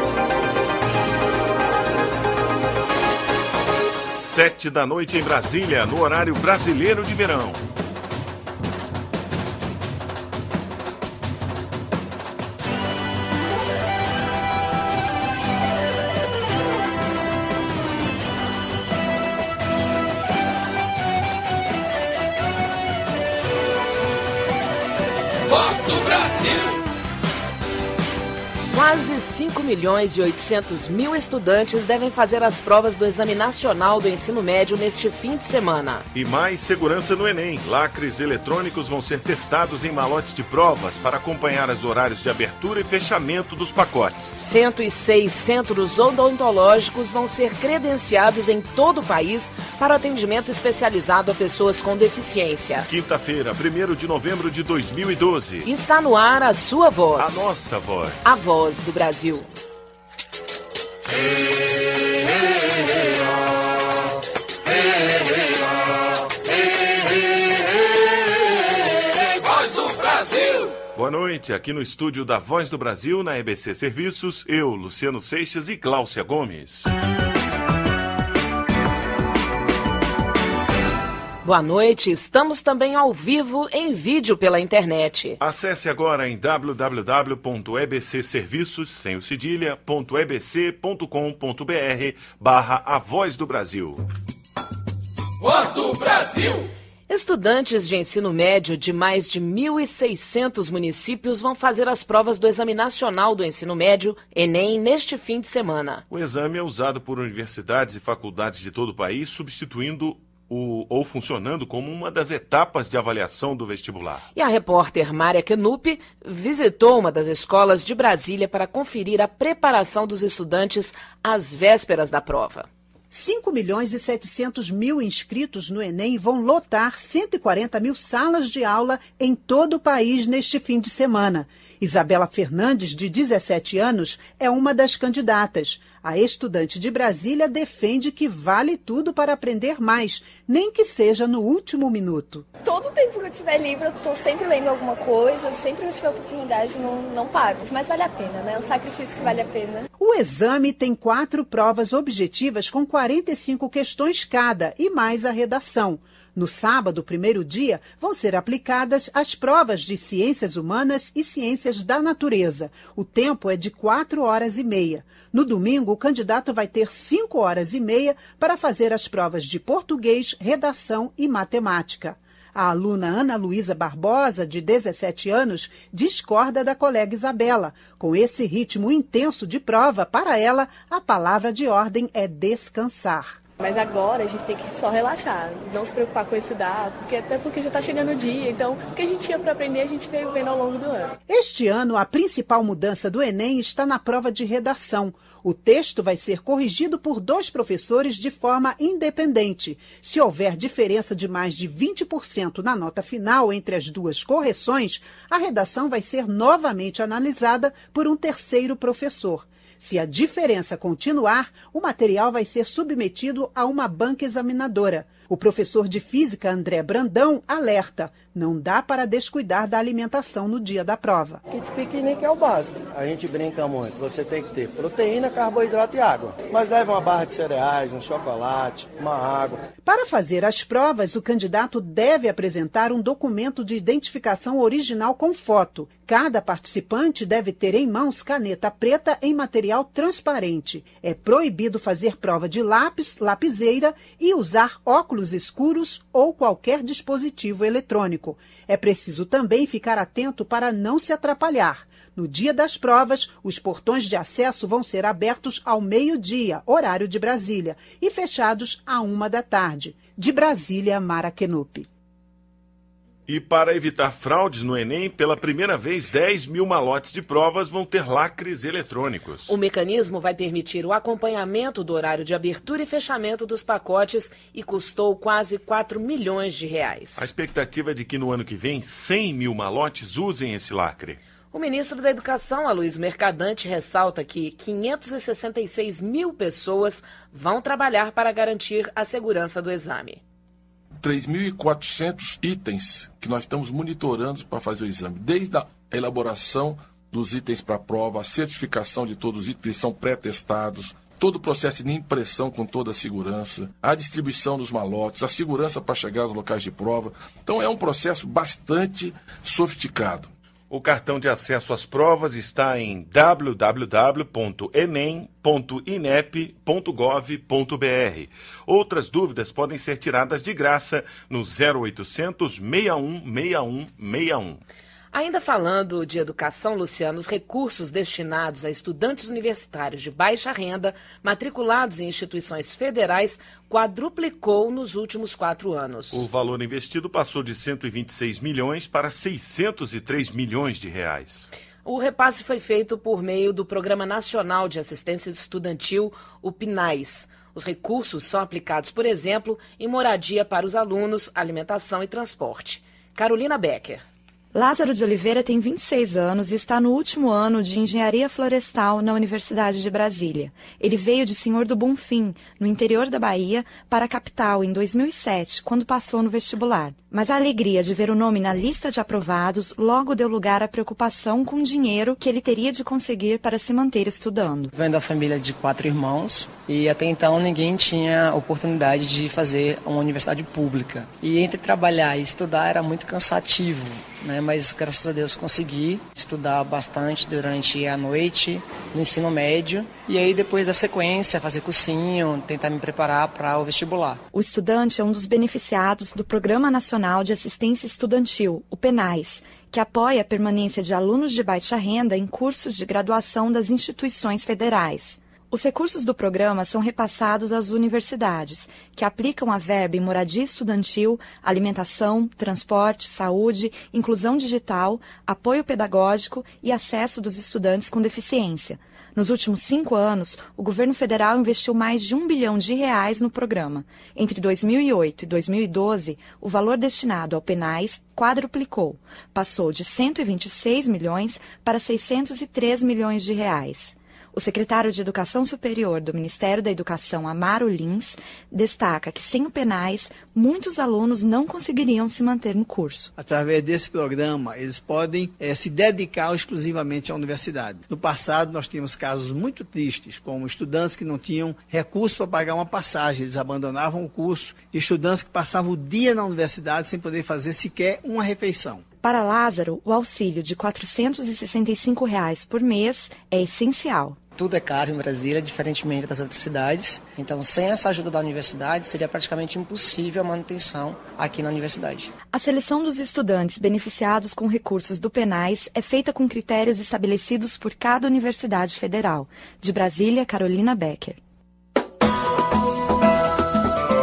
Sete da noite em Brasília, no horário brasileiro de verão. Two. Quase 5 milhões e 800 mil estudantes devem fazer as provas do Exame Nacional do Ensino Médio neste fim de semana. E mais segurança no Enem. Lacres eletrônicos vão ser testados em malotes de provas para acompanhar os horários de abertura e fechamento dos pacotes. 106 centros odontológicos vão ser credenciados em todo o país para atendimento especializado a pessoas com deficiência. Quinta-feira, 1 de novembro de 2012. Está no ar a sua voz. A nossa voz. A voz do Brasil. Voz do Brasil. Boa noite, aqui no estúdio da Voz do Brasil, na EBC Serviços, eu, Luciano Seixas e Cláudia Gomes. Boa noite, estamos também ao vivo em vídeo pela internet. Acesse agora em www.ebcserviços, sem o cedilha.ebc.com.br barra A Voz do Brasil. Voz do Brasil! Estudantes de ensino médio de mais de 1.600 municípios vão fazer as provas do Exame Nacional do Ensino Médio, Enem, neste fim de semana. O exame é usado por universidades e faculdades de todo o país, substituindo o, ou funcionando como uma das etapas de avaliação do vestibular. E a repórter Mária Kenup visitou uma das escolas de Brasília para conferir a preparação dos estudantes às vésperas da prova. 5 milhões e 700 mil inscritos no Enem vão lotar 140 mil salas de aula em todo o país neste fim de semana. Isabela Fernandes, de 17 anos, é uma das candidatas. A estudante de Brasília defende que vale tudo para aprender mais, nem que seja no último minuto. Todo tempo que eu tiver livre, eu estou sempre lendo alguma coisa, sempre que eu tiver oportunidade, não, não paro. Mas vale a pena, né? É um sacrifício que vale a pena. O exame tem quatro provas objetivas com 45 questões cada e mais a redação. No sábado, primeiro dia, vão ser aplicadas as provas de ciências humanas e ciências da natureza. O tempo é de quatro horas e meia. No domingo, o candidato vai ter cinco horas e meia para fazer as provas de português, redação e matemática. A aluna Ana Luísa Barbosa, de 17 anos, discorda da colega Isabela. Com esse ritmo intenso de prova, para ela, a palavra de ordem é descansar. Mas agora a gente tem que só relaxar, não se preocupar com esse dado, porque até porque já está chegando o dia. Então, o que a gente tinha para aprender, a gente veio vendo ao longo do ano. Este ano, a principal mudança do Enem está na prova de redação. O texto vai ser corrigido por dois professores de forma independente. Se houver diferença de mais de 20% na nota final entre as duas correções, a redação vai ser novamente analisada por um terceiro professor. Se a diferença continuar, o material vai ser submetido a uma banca examinadora. O professor de física André Brandão alerta: não dá para descuidar da alimentação no dia da prova. Kit piquenique é o básico. A gente brinca muito. Você tem que ter proteína, carboidrato e água. Mas leva uma barra de cereais, um chocolate, uma água. Para fazer as provas, o candidato deve apresentar um documento de identificação original com foto. Cada participante deve ter em mãos caneta preta em material transparente. É proibido fazer prova de lápis, lapiseira e usar óculos escuros ou qualquer dispositivo eletrônico. É preciso também ficar atento para não se atrapalhar. No dia das provas, os portões de acesso vão ser abertos ao meio-dia, horário de Brasília, e fechados à uma da tarde. De Brasília, Mara Kenup. E para evitar fraudes no Enem, pela primeira vez, 10 mil malotes de provas vão ter lacres eletrônicos. O mecanismo vai permitir o acompanhamento do horário de abertura e fechamento dos pacotes e custou quase 4 milhões de reais. A expectativa é de que no ano que vem, 100 mil malotes usem esse lacre. O ministro da Educação, Aloysio Mercadante, ressalta que 566 mil pessoas vão trabalhar para garantir a segurança do exame. 3.400 itens que nós estamos monitorando para fazer o exame, desde a elaboração dos itens para a prova, a certificação de todos os itens, eles são pré-testados, todo o processo de impressão com toda a segurança, a distribuição dos malotes, a segurança para chegar aos locais de prova. Então é um processo bastante sofisticado. O cartão de acesso às provas está em www.enem.inep.gov.br. Outras dúvidas podem ser tiradas de graça no 0800 61 61 61. Ainda falando de educação, Luciano, os recursos destinados a estudantes universitários de baixa renda matriculados em instituições federais quadruplicou nos últimos quatro anos. O valor investido passou de 126 milhões para 603 milhões de reais. O repasse foi feito por meio do Programa Nacional de Assistência Estudantil, o PNAES. Os recursos são aplicados, por exemplo, em moradia para os alunos, alimentação e transporte. Carolina Becker. Lázaro de Oliveira tem 26 anos e está no último ano de Engenharia Florestal na Universidade de Brasília. Ele veio de Senhor do Bonfim, no interior da Bahia, para a capital em 2007, quando passou no vestibular. Mas a alegria de ver o nome na lista de aprovados logo deu lugar à preocupação com o dinheiro que ele teria de conseguir para se manter estudando. Venho da família de quatro irmãos e até então ninguém tinha oportunidade de fazer uma universidade pública. E entre trabalhar e estudar era muito cansativo né? Mas graças a Deus consegui estudar bastante durante a noite no ensino médio e aí depois da sequência fazer cursinho, tentar me preparar para o vestibular. O estudante é um dos beneficiados do Programa Nacional de Assistência Estudantil, o PENAIS, que apoia a permanência de alunos de baixa renda em cursos de graduação das instituições federais. Os recursos do programa são repassados às universidades, que aplicam a verba em moradia estudantil, alimentação, transporte, saúde, inclusão digital, apoio pedagógico e acesso dos estudantes com deficiência. Nos últimos cinco anos, o governo federal investiu mais de um bilhão de reais no programa. Entre 2008 e 2012, o valor destinado ao penais quadruplicou, passou de 126 milhões para 603 milhões de reais. O secretário de Educação Superior do Ministério da Educação, Amaro Lins, destaca que sem o penais, muitos alunos não conseguiriam se manter no curso. Através desse programa, eles podem é, se dedicar exclusivamente à universidade. No passado, nós tínhamos casos muito tristes, como estudantes que não tinham recurso para pagar uma passagem, eles abandonavam o curso, e estudantes que passavam o dia na universidade sem poder fazer sequer uma refeição. Para Lázaro, o auxílio de 465 reais por mês é essencial tudo é caro em Brasília, diferentemente das outras cidades. Então, sem essa ajuda da universidade, seria praticamente impossível a manutenção aqui na universidade. A seleção dos estudantes beneficiados com recursos do Penais é feita com critérios estabelecidos por cada universidade federal. De Brasília, Carolina Becker.